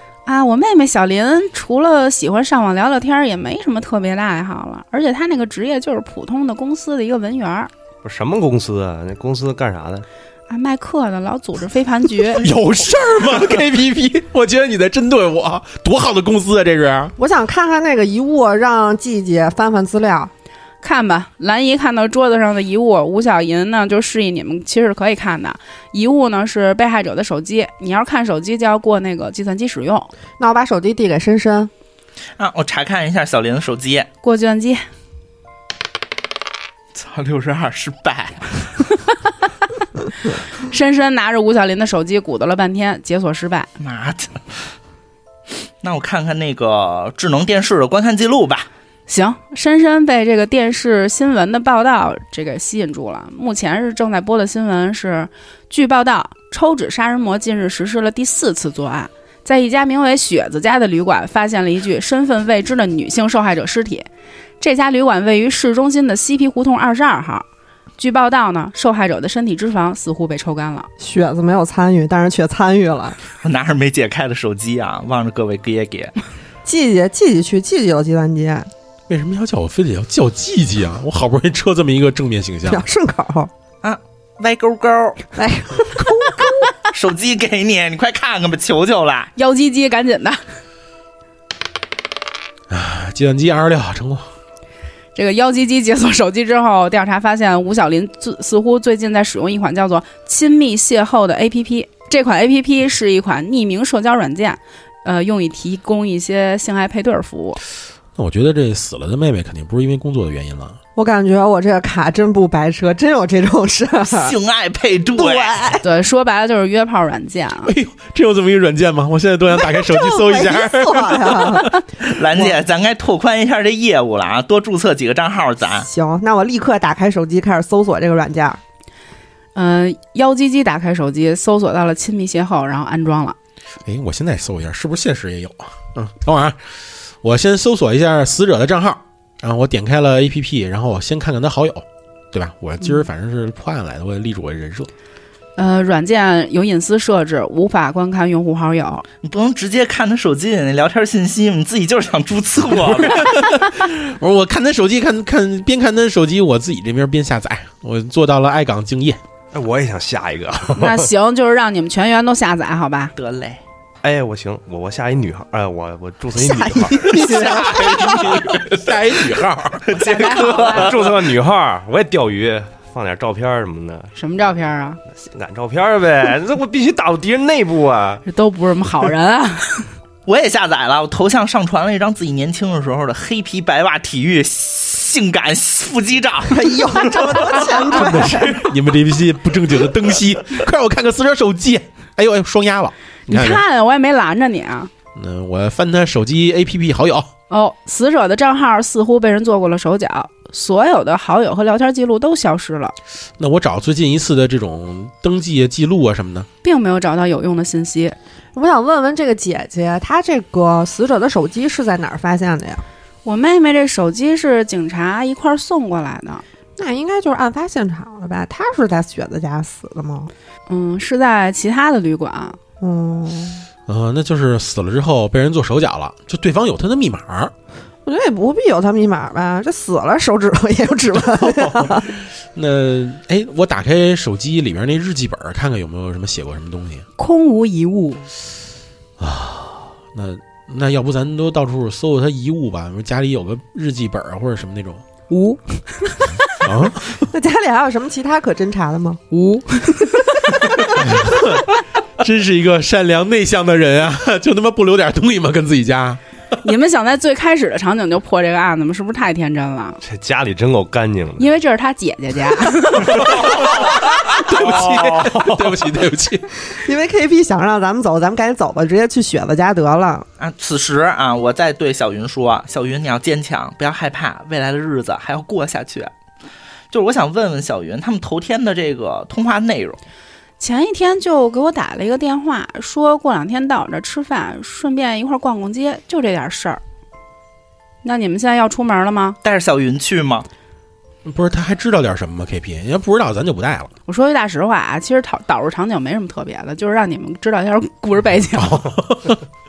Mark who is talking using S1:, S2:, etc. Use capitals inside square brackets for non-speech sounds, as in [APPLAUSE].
S1: 啊，我妹妹小林除了喜欢上网聊聊天儿，也没什么特别的爱好了。而且她那个职业就是普通的公司的一个文员儿
S2: [LAUGHS] 不是什么公司啊？那公司干啥的？
S1: 啊，卖课的，老组织飞盘局。
S3: [LAUGHS] 有事儿 [LAUGHS] 吗？KPP，我觉得你在针对我，多好的公司啊！这是
S4: [LAUGHS] 我想看看那个遗物，让季姐翻翻资料。
S1: 看吧，兰姨看到桌子上的遗物，吴小银呢就示意你们其实是可以看的。遗物呢是被害者的手机，你要是看手机就要过那个计算机使用，
S4: 那我把手机递给深深，
S5: 啊，我查看一下小林的手机。
S1: 过计算机。
S5: 操，六十二失败。
S1: 深深拿着吴小林的手机鼓捣了半天，解锁失败。
S5: 妈的！那我看看那个智能电视的观看记录吧。
S1: 行，深深被这个电视新闻的报道这个吸引住了。目前是正在播的新闻是，据报道，抽脂杀人魔近日实施了第四次作案，在一家名为“雪子家”的旅馆发现了一具身份未知的女性受害者尸体。这家旅馆位于市中心的西皮胡同二十二号。据报道呢，受害者的身体脂肪似乎被抽干了。
S4: 雪子没有参与，但是却参与了。
S5: 我 [LAUGHS] 拿着没解开的手机啊，望着各位哥哥。
S4: 季姐，季姐去，季姐有计算机，
S3: 为什么要叫我非得要叫季季啊？我好不容易车这么一个正面形
S4: 比
S3: 象
S4: 较，顺口。
S5: [LAUGHS] 歪勾勾，
S4: 来，
S5: [LAUGHS] 手机给你，你快看看吧，求求啦！
S1: 幺鸡鸡，赶紧的！
S3: 哎计算机二十六成功。
S1: 这个幺七七解锁手机之后，调查发现吴小林最似乎最近在使用一款叫做“亲密邂逅”的 APP。这款 APP 是一款匿名社交软件，呃，用以提供一些性爱配对儿服务。
S3: 那我觉得这死了的妹妹肯定不是因为工作的原因了。
S4: 我感觉我这个卡真不白车，真有这种事儿。 [LAUGHS]
S5: 性爱配对，
S1: 对，说白了就是约炮软件啊。
S3: 哎呦，这有这么一个软件吗？我现在都想打开手机搜一
S4: [LAUGHS]
S3: 下。
S4: 这么猥琐呀
S5: 兰姐，咱该拓宽一下这业务了啊，多注册几个账号，咱
S4: 行，那我立刻打开手机开始搜索这个软件儿。
S1: 嗯、幺七七打开手机搜索到了“亲密邂逅”，然后安装了。
S3: 哎，我现在搜一下，是不是现实也有啊？嗯，等会儿啊，我先搜索一下死者的账号，然后我点开了 APP，然后我先看看他好友，对吧？我今儿反正是破案来的，我也立住我的人设。
S1: 呃，软件有隐私设置，无法观看用户好友。
S5: 你不能直接看他手机里那聊天信息吗，你自己就是想注 [LAUGHS] 册呗
S3: 我说我看他手机，看看边看他手机，我自己这边边下载，我做到了爱岗敬业。
S2: 哎，我也想下一个。
S1: 那行，就是让你们全员都下载，好
S5: [LAUGHS]
S1: 吧？
S5: 得嘞，
S2: [LAUGHS] 哎，我行，我我下一女孩，哎，我我注册一女孩，
S3: [LAUGHS] 下一女号，
S5: 杰
S1: 载好啊
S5: 哥，
S1: 吧
S2: [LAUGHS] 注册个女号，我也钓鱼，放点照片什么的，
S1: 什么照片啊？
S2: 性感照片 [LAUGHS] 呗。这我必须打入敌人内部啊！
S1: 这都不是什么好人啊！
S5: 我也下载了，我头像上传了一张自己年轻的时候的黑皮白袜体育性感腹肌照。
S4: 哎呦，这么多前
S3: [LAUGHS] 真的
S4: 缀，
S3: [LAUGHS] 是你们这些不正经的灯西，快让我看看死者手机。哎呦哎呦，双压了！你
S1: 你
S3: 看看，
S1: 看啊，我也没拦着你啊。
S3: 嗯，我翻他手机 APP 好友，
S1: 哦，死者的账号似乎被人做过了手脚，所有的好友和聊天记录都消失了，
S3: 那我找最近一次的这种登记记录啊什么的。
S1: 并没有找到有用的信息。
S4: [LAUGHS] 我想问问这个姐姐，她这个死者的手机是在哪儿发现的呀？
S1: 我妹妹这手机是警察一块儿送过来的，
S4: 那应该就是案发现场了吧？她是在雪子家死的吗？
S1: 嗯，是在其他的旅馆。
S4: 嗯，
S3: 呃，那就是死了之后被人做手脚了，就对方有他的密码儿，
S4: 我觉得也不必有她密码吧，这死了手指头也有指纹。 [LAUGHS]
S3: 那哎，我打开手机里边那日记本儿，看看有没有什么写过什么东西。
S1: 空无一物，
S3: 那那要不咱都到处搜搜他遗物吧？家里有个日记本儿或者什么那种 [LAUGHS]
S1: 无
S3: 啊？
S4: 那家里还有什么其他可侦查的吗？
S1: 无，
S3: 真是一个善良内向的人啊！ [LAUGHS] 就他妈不留点东西吗？跟自己家
S1: 你们想在最开始的场景就破这个案子吗？是不是太天真了？
S2: 这家里真够干净的。
S1: 因为这是他姐姐 [LAUGHS] 家，
S3: 对不起， [LAUGHS] 对不起，对不起。
S4: 因为 KP 想让咱们走，咱们赶紧走吧，直接去雪子家得了。
S5: 啊，此时啊，我在对小云说：“小云，你要坚强，不要害怕，未来的日子还要过下去。”就是我想问问小云，他们头天的这个通话内容，
S1: 前一天就给我打了一个电话，说过两天到我这儿吃饭，顺便一块儿逛逛街，就这点事儿。那你们现在要出门了吗？
S5: 带着小云去吗？
S3: 不是，他还知道点什么吗？KP，人家不知道，咱就不带了。
S1: 我说句大实话啊，其实导导入场景没什么特别的，就是让你们知
S3: [LAUGHS]
S1: 道一下故事背景。
S3: 哦